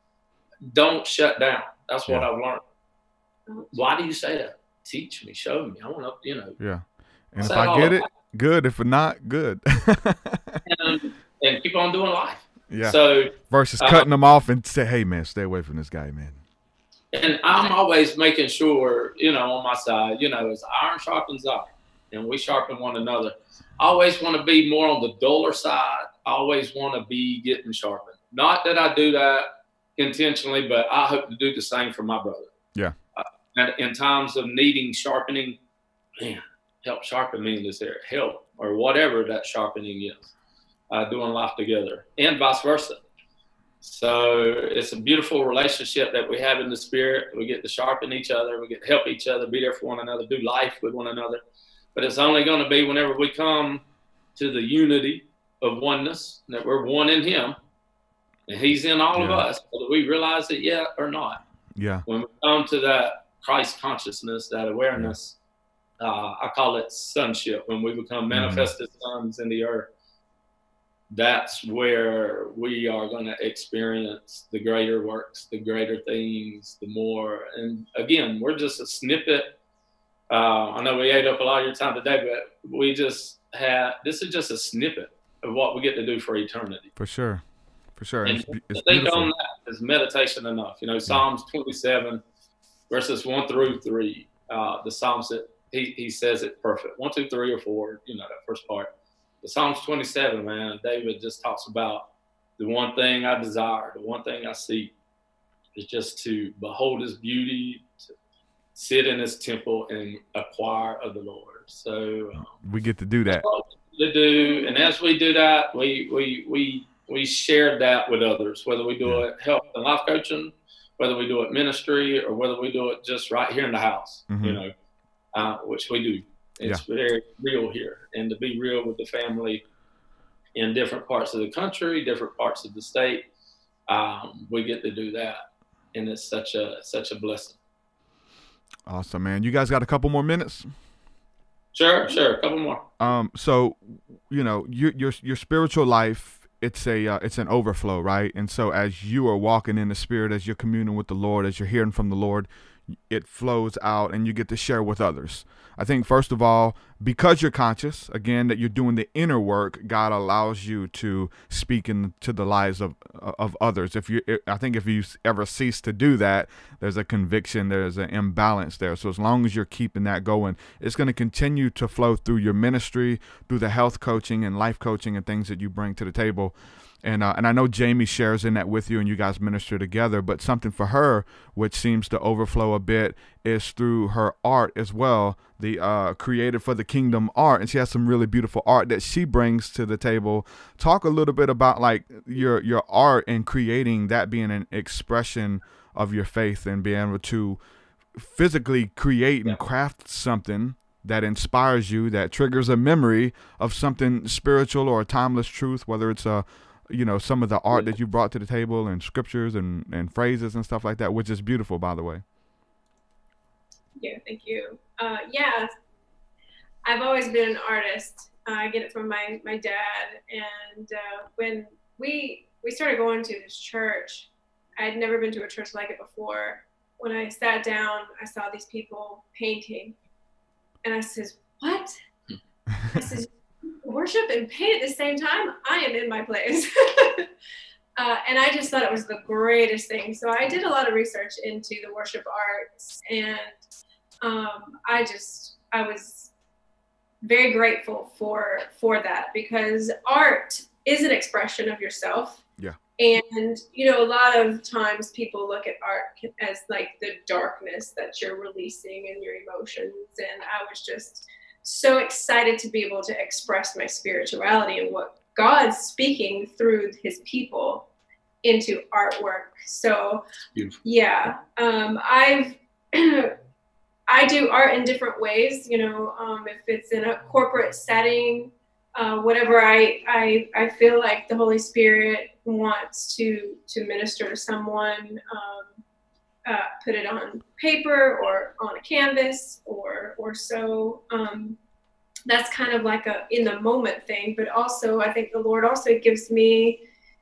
don't shut down. That's what Yeah. I've learned. Why do you say that? Teach me, show me. I want to, you know, Yeah. And if I get it, good. If not, good. and, and keep on doing life. yeah. So, Versus uh, cutting them off and say, "Hey, man, stay away from this guy, man." and I'm always making sure, you know, on my side, you know, as iron sharpens iron, and we sharpen one another. I always want to be more on the duller side. I always want to be getting sharpened. Not that I do that intentionally, but I hope to do the same for my brother. Yeah. Uh, and in times of needing sharpening, man, help sharpen me in this area. Help or whatever that sharpening is. Uh, doing life together, and vice versa. So it's a beautiful relationship that we have in the spirit. We get to sharpen each other. We get to help each other, be there for one another, do life with one another. But it's only going to be whenever we come to the unity of oneness, that we're one in Him, and He's in all of us, whether we realize it yet or not. Yeah. When we come to that Christ consciousness, that awareness, uh, I call it sonship. When we become manifested sons in the earth, that's where we are going to experience the greater works, the greater things, the more. And again, we're just a snippet. Uh, I know we ate up a lot of your time today, but we just had this is just a snippet of what we get to do for eternity. For sure. For sure. And it's, think beautiful. on that is meditation enough. You know, Psalms 27, verses 1 through 3. Uh, the Psalms that he, he says it perfect. One, two, three, or four, you know, that first part. The Psalms 27, man, David just talks about the one thing I desire, the one thing I seek is just to behold His beauty, to sit in His temple, and acquire of the Lord. So um, we get to do that. To do, and as we do that, we we we we share that with others, whether we do it health and life coaching, whether we do it ministry, or whether we do it just right here in the house. Mhm. You know, uh, which we do. It's very real here, and to be real with the family in different parts of the country, different parts of the state, um, we get to do that, and it's such a such a blessing. Awesome, man. You guys got a couple more minutes? Sure, sure, a couple more. Um, so you know, your your your spiritual life, it's a uh, it's an overflow, right? And so as you are walking in the spirit, as you're communing with the Lord, as you're hearing from the Lord, it flows out and you get to share with others. I think first of all, because you're conscious, again, that you're doing the inner work, God allows you to speak into the lives of uh, of others. If you, I think, if you ever cease to do that, there's a conviction, there's an imbalance there. So as long as you're keeping that going, it's going to continue to flow through your ministry, through the health coaching and life coaching and things that you bring to the table. And uh, and I know Jamie shares in that with you, and you guys minister together. But something for her, which seems to overflow a bit, is through her art as well. The uh, created for the kingdom art, and she has some really beautiful art that she brings to the table. Talk a little bit about like your your art and creating that being an expression of your faith and being able to physically create and craft something that inspires you, that triggers a memory of something spiritual or a timeless truth, whether it's a you know some of the art that you brought to the table and scriptures and and phrases and stuff like that which is beautiful by the way Yeah, thank you. Uh, yeah, I've always been an artist. Uh, I get it from my my dad, and uh, when we we started going to this church, I had never been to a church like it before. When I sat down, I saw these people painting, and I says, "What?" I says, "Worship and paint at the same time. I am in my place." Uh, and I just thought it was the greatest thing. So I did a lot of research into the worship arts, and um, I just I was very grateful for for that because art is an expression of yourself. Yeah. And you know, a lot of times people look at art as like the darkness that you're releasing in your emotions, and I was just so excited to be able to express my spirituality and what God's speaking through His people into artwork. So Beautiful. yeah, um, I've I do art in different ways. You know, um, if it's in a corporate setting, uh, whatever I, I I feel like the Holy Spirit wants to to minister to someone, um, uh, put it on paper or on a canvas or or so. Um, that's kind of like a in the moment thing, but also I think the Lord also gives me